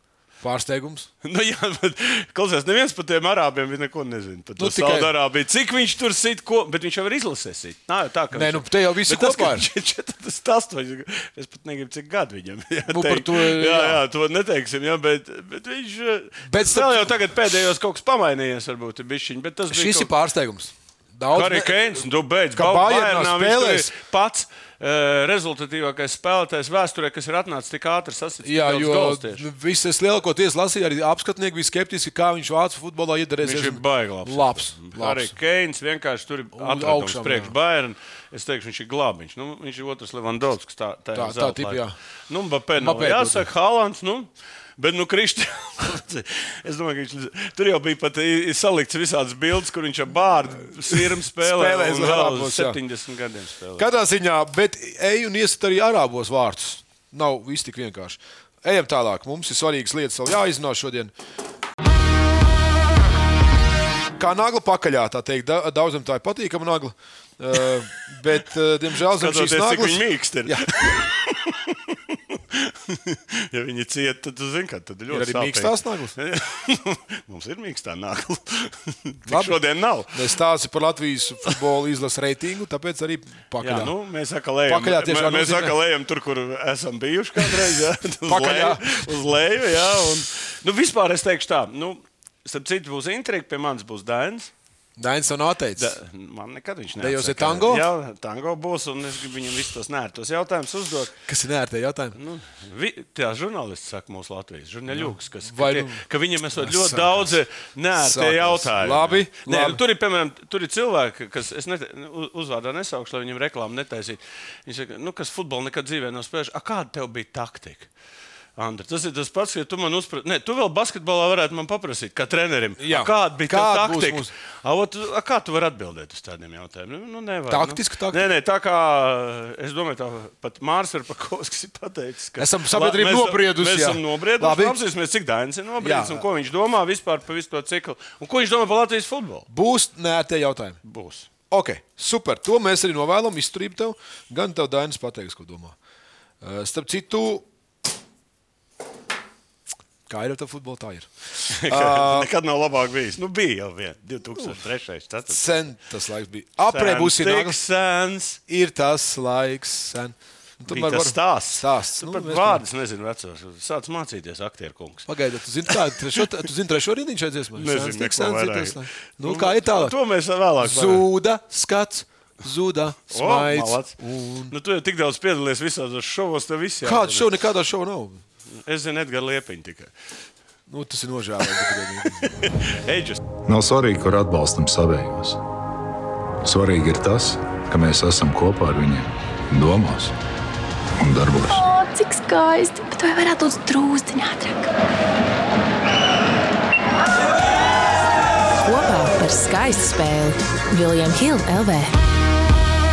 pārsteigums. Nu, jā, bet klausies, neviens par tiem arābiem viņa neko nezina. Par Nu, nu, tikai- tikai... Arābiju, cik viņš tur sit, ko... bet viņš jau ir izlasījis. sit. Nā, jau tā, ka Nē, viņš- nu, te jau visi Bet tas, kopā ka viņš ir 48, es pat negribu, cik gadu viņam ir. Nu, par to, jā, jā. jā, to neteiksim, jā, bet, bet viņš. Bet Bet starp- vēl jau tagad pēdējos kaut kas pamainījies, varbūt ir bišķiņ, bet tas bija. Šis ir kaut- pārsteigums. Daudz Arī ne- Keins, nu, beidz. Ka Ba- Bayernā Bayernā viņš tur ir spēlēs. Pats uh, rezultatīvākais spēlētājs vēsturē, kas ir atnācis tik ātri sasprāstīt. Jā, jo nu, viss es lielākoties lasīju, arī apskatnieki bija skeptiski, kā viņš vācu futbolā iedarēsies. Viņš ir baiglabs. Labs. Arī labs. Keins vienkārši tur ir augšām, atrasts jā. priekš Bayern. Es teikšu, viņš ir glābiņš. Nu, viņš ir otrs Levandovskis. Tā, tā, Tā- tā tipa, jā. Nu, Mbappé nav. Mbappé, Jāsaka, Haalands. Nu, Bet, nu, Kristians, es domāju, ka viņš tur jau bija pat i- i- salikts visādas bildes, kur viņš ar bārdu sirmu spēlē. Spēlē un uz vēl labos, uz jā. 70 gadiem spēlē. Katrā ziņā, bet eju un iesit arī arābos vārdus. Nav viss tik vienkārši. Ejam tālāk. Mums ir svarīgas lietas vēl jāizrunā šodien. Kā nagla pakaļā, tā teikt, da- daudziem tā ir patīkama nagla. Uh, bet, uh, diemžēl, zem šīs Skatoties, cik naglas viņi mīkst ir. Jā. ja viņi cieta, tad tu zini, ka tad ir ļoti arī sāpīgi. mīkstās naglas? Mums ir mīkstā nagla. Tik Labi. šodien nav. Mēs stāstām par Latvijas futbola izlases reitingu, tāpēc arī pakaļā. Jā, nu, mēs atkal lejam, Pakaļā mē- tiešām mēs nozīmē. atkal lejam tur, kur esam bijuši kādreiz. Jā, uz Pakaļā. leju- Uz leju. Jā, un, nu, vispār es teikšu tā, nu, starp citu, būs intriga, pie manis būs Dainis. Dainis to nav Da, teicis. man nekad viņš nav. Dejos ir tango? Jā, tango būs, un es gribu viņam visus tos nērtos jautājumus uzdot. Kas ir nērtie jautājumi? Nu, vi, tā žurnālists saka, mūsu Latvijas žurnālists, kas ka Vai tie- nu- ka viņam esot ļoti Sākās. daudz eh, nērti Sākās. jautājumu. Labi, Nē, labi. nu, Tur ir, piemēram, tur ir cilvēki, kas es net, nu, uzvārdā nesaukšu, lai viņam reklāmu netaisītu. Viņš saka, nu, kas futbolu nekad dzīvē nav spēlējis. "A, Kāda tev bija taktika? Andri, tas ir tas pats, ja tu man uzsprāst. Nē, tu vēl basketbolā varētu man paprasīt, kā trenerim. Jā. "A, Kāda bija Kāda tā būs taktika? mūsu- A, ot, a, Kā tu vari atbildēt uz tādiem jautājumiem? Nu, nevar, Taktiska nu. taktika? Nē, nē, tā kā es domāju, tā pat Mārcis Kalniņš ir pateicis, ka Esam sabiedrību Mēs- nobriedusi, Mēs jā. esam nobrieduši. Labi. Labi. Apzīmēsim, cik Dainis ir nobriedis Jā. un ko viņš domā vispār par visu to ciklu. Un ko viņš domā par Latvijas futbolu? Būs nērtie jautājumi. Būs. Ok, super. To mēs arī novēlam. Izturību tev. Gan tev, Dainis, pateiks, ko domā. Eh, Starp citu, kā ir ar to futbolu, tā ir. Nekad nav labāk bijis. Nu, bija jau viena. 2003. Tas Sen tas laiks bija. Aprē būs ienākums. sens. Ir tas laiks. Sen. Nu, Tomēr tas stāsts. stāsts. Nu, Nu, pat mēs- vārdus nezinu vecos. Sāc mācīties aktieru kungs. Pagaidiet, tu zini, tā, trešo, tu zini trešo rītdienu šeit dziesmā. Sens, tik sens, ir tas laiks. Nu, kā ir tālāk? To mēs vēlāk. varam. Zūda skats, zuda O, smaids. malac. Nu, tu jau tik daudz piedalies visādos šovos, tev visiem. Kāda šova nekādā šova nav? Es zinu, Edgars Liepiņš tikai. Nu, tas ir nožēlojami. Eģis. Nav svarīgi, kur atbalstam savējos. Svarīgi ir tas, ka mēs esam kopā ar viņiem, domās un darbos. O, cik skaisti! Bet vai varētu būt drūzāk, ātrāk? Kopā par skaistu spēli Viljams Hilde LV.